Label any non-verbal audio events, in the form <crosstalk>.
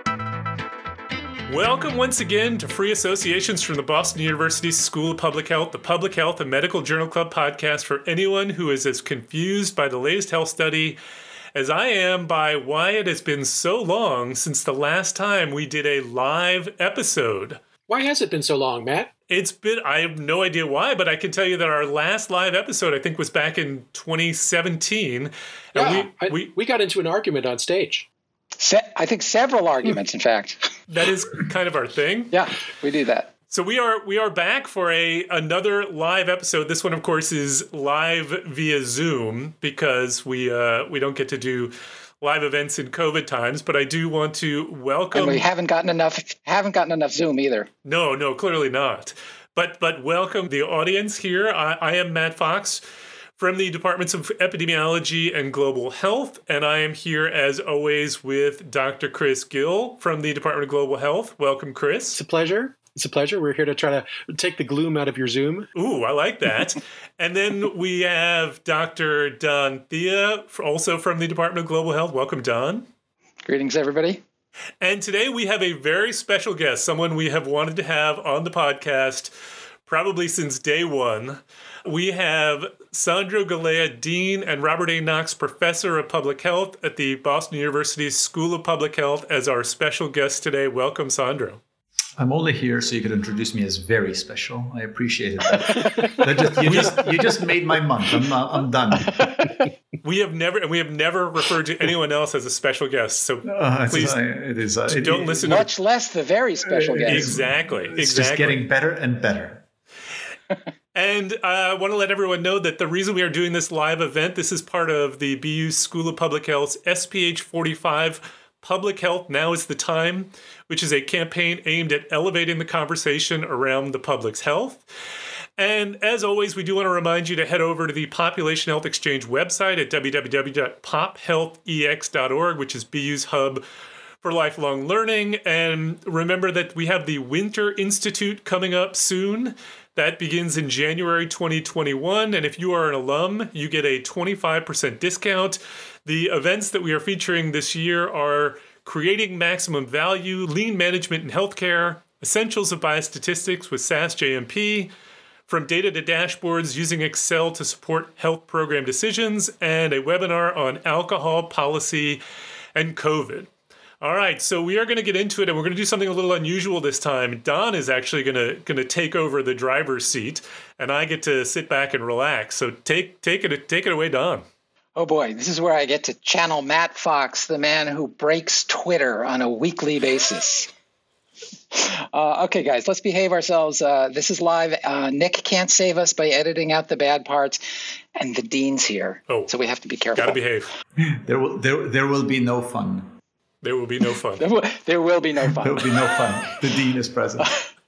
Welcome once again to Free Associations from the Boston University School of Public Health, the Public Health and Medical Journal Club podcast for anyone who is as confused by the latest health study as I am by why it has been so long since the last time we did a live episode. Why has it been so long, Matt? It's been, I have no idea why, but I can tell you that our last live episode, I think, was back in 2017. Yeah, And I- we, we, we got into an argument on stage. se- I think several arguments, in fact. that is kind of our thing. Yeah, we do that. So we are we are back for a another live episode. This one, of course, is live via Zoom because we uh, we don't get to do live events in COVID times. But I do want to welcome. And we haven't gotten enough. Haven't gotten enough Zoom either. No, no, clearly not. But but welcome the audience here. I, I am Matt Fox from the Departments of Epidemiology and Global Health, and I am here as always with Dr. Chris Gill from the Department of Global Health. Welcome, Chris. It's a pleasure. It's a pleasure. We're here to try to take the gloom out of your Zoom. Ooh, I like that. and then we have Dr. Don Thea, also from the Department of Global Health. Welcome, Don. Greetings, everybody. And today we have a very special guest, someone we have wanted to have on the podcast probably since day one. We have Sandro Galea, Dean and Robert A. Knox Professor of Public Health at the Boston University School of Public Health as our special guest today. Welcome, Sandro. I'm only here so you could introduce me as very special. I appreciate it. <laughs> that just, you, just, you just made my month. I'm, uh, I'm done. <laughs> We have never and we have never referred to anyone else as a special guest. So Uh, Please uh, it is. Uh, it- don't it- listen to Much less the very special guest. Exactly. It's exactly. just getting better and better. <laughs> And uh, I want to let everyone know that the reason we are doing this live event, this is part of the BU School of Public Health's SPH 45 Public Health Now is the Time, which is a campaign aimed at elevating the conversation around the public's health. And as always, we do want to remind you to head over to the Population Health Exchange website at www.pophealthex.org, which is BU's hub for lifelong learning. And remember that we have the Winter Institute coming up soon. That begins in January 2021. And if you are an alum, you get a 25% discount. The events that we are featuring this year are Creating Maximum Value, Lean Management in Healthcare, Essentials of Biostatistics with SAS JMP, from data to dashboards using Excel to support health program decisions, and a webinar on alcohol policy and COVID. All right, so we are going to get into it, and we're going to do something a little unusual this time. Don is actually going to going to take over the driver's seat, and I get to sit back and relax. So take take it take it away, Don. Oh boy, this is where I get to channel Matt Fox, the man who breaks Twitter on a weekly basis. <laughs> Uh, okay, guys, let's behave ourselves. Uh, this is live. Uh, Nick can't save us by editing out the bad parts, and the dean's here, Oh. so we have to be careful. Got to behave. There will, there, there will be no fun. There will be no fun. There <laughs> will- there will be no fun. There will be no fun. The dean is present. <laughs>